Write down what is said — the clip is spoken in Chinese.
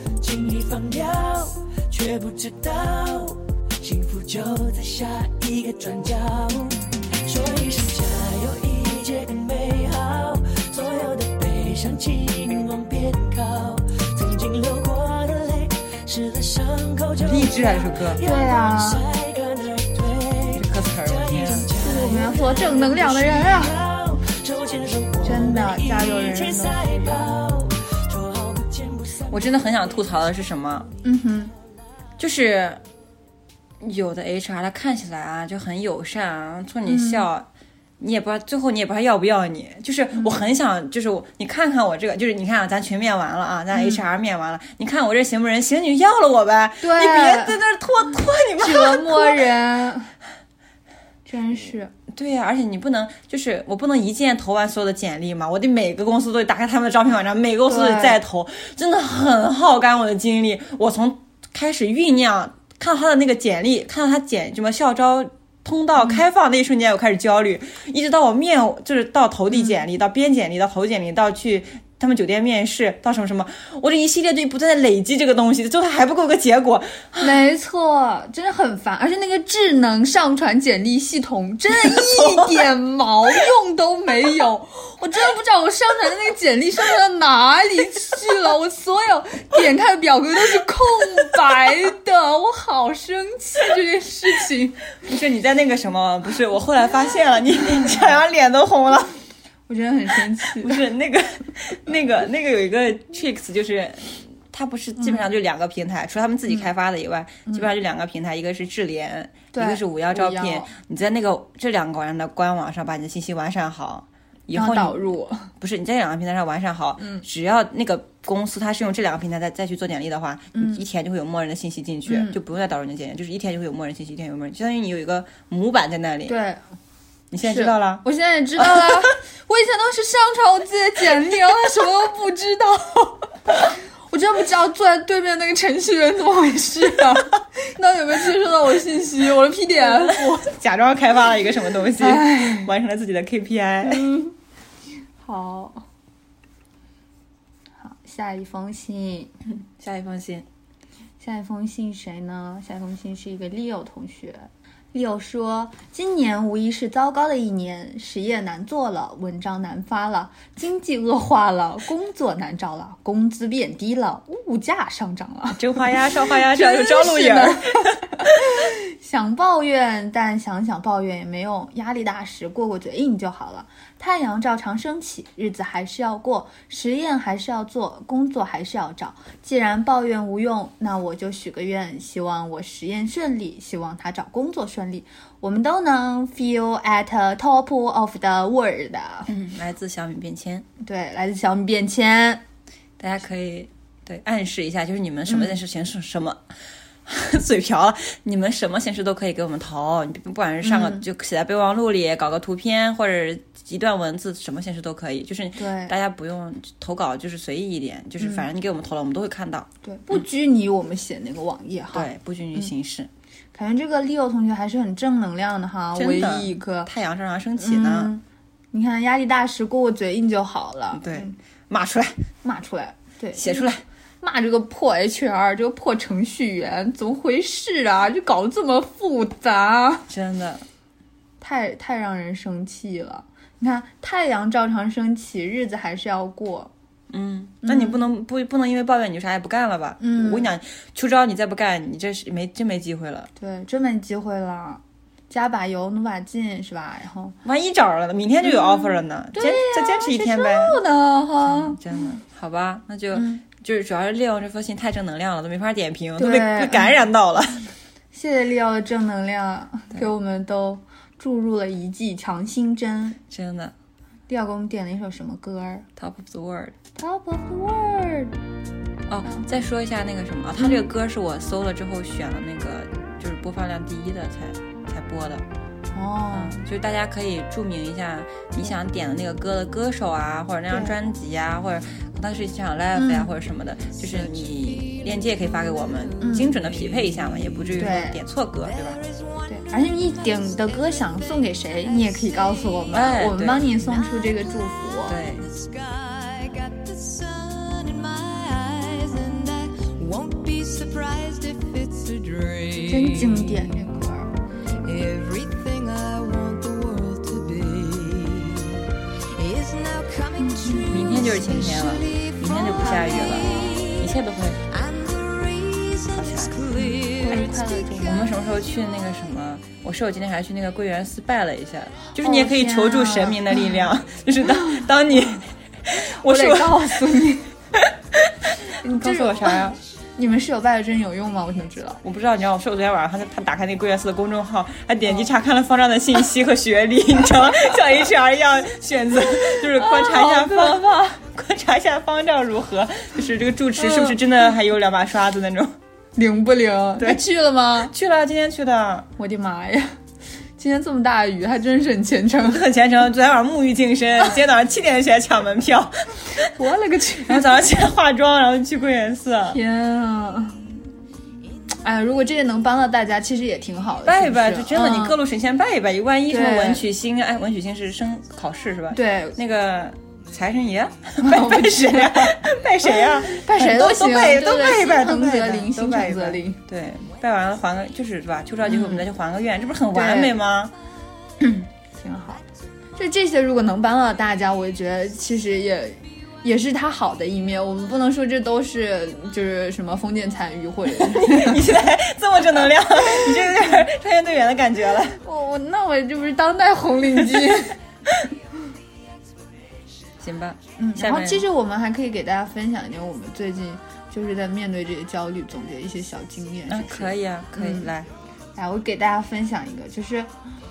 轻易放掉，却不知道幸福就在下一个转角。说一声加油，一切更美好。所有的悲伤，请往边靠。曾经流过的泪，湿了伤口就励志啊，这首歌，对啊我们要做正能量的人啊！真的加油人人。我真的很想吐槽的是什么？嗯哼，就是有的 HR 他看起来啊就很友善啊，冲你笑。你也不知道，最后你也不知道要不要你，就是我很想，就是我，你看看我这个，就是你看啊，咱群面完了啊，咱 HR 面完了，你看我这行不行？行，你就要了我呗，对你别在那拖拖你妈折磨人，真是。对呀、而且你不能，就是我不能一键投完所有的简历嘛，我得每个公司都得打开他们的招聘网站，每个公司都得对再投，真的很耗干我的精力。我从开始酝酿，看到他的那个简历，看到他简什么校招通道开放那一瞬间，我开始焦虑，一直到我面就是到投递简历，到编简历，到投简历，到去。他们酒店面试到什么什么，我这一系列就不断的累积这个东西，最后还不够个结果。没错，真的很烦，而且那个智能上传简历系统真的一点毛用都没有，我真的不知道我上传的那个简历上传到哪里去了，我所有点开的表格都是空白的，我好生气这件事情，不是你在那个什么？不是我后来发现了，你你这样脸都红了。我真的很生气 不。是那个 那个那个有一个 tricks，就是它不是基本上就两个平台，除了他们自己开发的以外，基本上就两个平台，一个是智联，一个是五幺招聘。你在那个这两个网站的官网上把你的信息完善好。以然后导入，不是你在这两个平台上完善好，嗯，只要那个公司它是用这两个平台再再去做简历的话，你一填就会有默认的信息进去，就不用再导入你的简历，就是一天就会有默认信息，一天有默认，相当于你有一个模板在那里。对，你现在知道了？我现在也知道了。我以前都是上传我自己的简历，然后什么都不知道。我真的不知道坐在对面那个程序员怎么回事啊？那有没有接收到我的信息？我的 PDF。假装开发了一个什么东西，完成了自己的 KPI。好，好，下一封信，下一封信，下一封信谁呢？下一封信是一个 Leo 同学。Leo 说：“今年无疑是糟糕的一年，实业难做了，文章难发了，经济恶化了，工作难找了，工资变低了，物价上涨了。真花鸭烧花鸭这，有招路影儿。想抱怨，但想想抱怨也没用，压力大时过过嘴瘾就好了。太阳照常升起，日子还是要过，实验还是要做，工作还是要找。既然抱怨无用，那我就许个愿，希望我实验顺利，希望他找工作顺利，我们都能 feel at top of the world。嗯，来自小米便签，对，来自小米便签。大家可以对暗示一下，就是你们什么件事情是什么。嘴瓢了，你们什么形式都可以给我们投，你不管是上个、就写在备忘录里，搞个图片或者一段文字，什么形式都可以。就是对大家不用投稿，就是随意一点，就是反正你给我们投了，我们都会看到。对，不拘泥我们写那个网页哈。对，不拘泥形式。感觉这个 Leo 同学还是很正能量的哈，唯一一个。太阳照常升起呢，嗯，你看压力大时过过嘴瘾就好了。对嗯，骂出来，骂出来，对，写出来。骂这个破 HR，这个破程序员，怎么回事啊？就搞得这么复杂，真的，太太让人生气了。你看，太阳照常升起，日子还是要过。嗯，那你不能不不能因为抱怨你就啥也不干了吧？嗯我跟你讲，秋招你再不干，你这是没真没机会了。对，真没机会了，加把油，努把劲，是吧？然后万一找着了，明天就有 offer 了呢，坚再坚持一天呗。呢哈，真的，好吧，那就、嗯就是主要是利奥这封信太正能量了，都没法点评，都被被感染到了。谢谢利奥的正能量，给我们都注入了一剂强心针。真的利奥给我们点了一首什么歌儿，top of the world。？Top of the world。哦，再说一下那个什么啊，他这个歌是我搜了之后选了那个就是播放量第一的才才播的。哦，就是大家可以注明一下你想点的那个歌的歌手啊，或者那张专辑啊，或者可能是一场 live 呀、嗯。或者什么的，就是你链接也可以发给我们，精准的匹配一下嘛，也不至于说点错歌，对吧？对，而且你点的歌想送给谁，你也可以告诉我们，哎我们帮你送出这个祝福。对，sky, got the sun in my eyes, and I won't be surprised if it's a dream. 真经典这歌明天就是晴天了，明天就不下雨了，一切都会。Reason is 快 clear. 乐快乐中我们什么时候去那个什么？我室友今天还去那个桂圆寺拜了一下，就是你也可以求助啊神明的力量，就是当当你，我是得告诉你，你告诉我啥呀？你们室友拜的真有用吗？我想知道。我不知道，你知道我室友昨天晚上他他打开那个贵院寺的公众号，他点击查看了方丈的信息和学历，你知道吗？像 HR 一样选择，就是 观察一下方、丈观察一下方丈如何，就是这个住持是不是真的还有两把刷子那种。灵不灵？对去了吗？去了，今天去的，我的妈呀！今天这么大雨，还真是很虔诚。很虔诚。昨天晚上沐浴净身，今天早上七点起来抢门票，我勒个去！然后早上起来化妆，然后去贵人寺天啊！哎，如果这些能帮到大家，其实也挺好的。拜一拜，就真的，你嗯各路神仙拜一拜，万一什么文曲星，哎，文曲星是升考试是吧？，对那个财神爷，我不知道拜谁呀？拜谁 都行，拜都拜一拜，心都拜一拜一拜诚则灵。对，拜完了还个就是对吧？秋招结束我们再去还个愿，这不是很完美吗？挺好。就这些，如果能帮到大家，我觉得其实也也是他好的一面。我们不能说这都是就是什么封建残余或者 你现在这么正能量，你这有点穿越队员的感觉了。我我那我这不是当代红领巾。行吧，嗯，然后其实我们还可以给大家分享一点我们最近就是在面对这些焦虑，总结一些小经验。嗯是，可以啊，可以嗯来。来，我给大家分享一个，就是，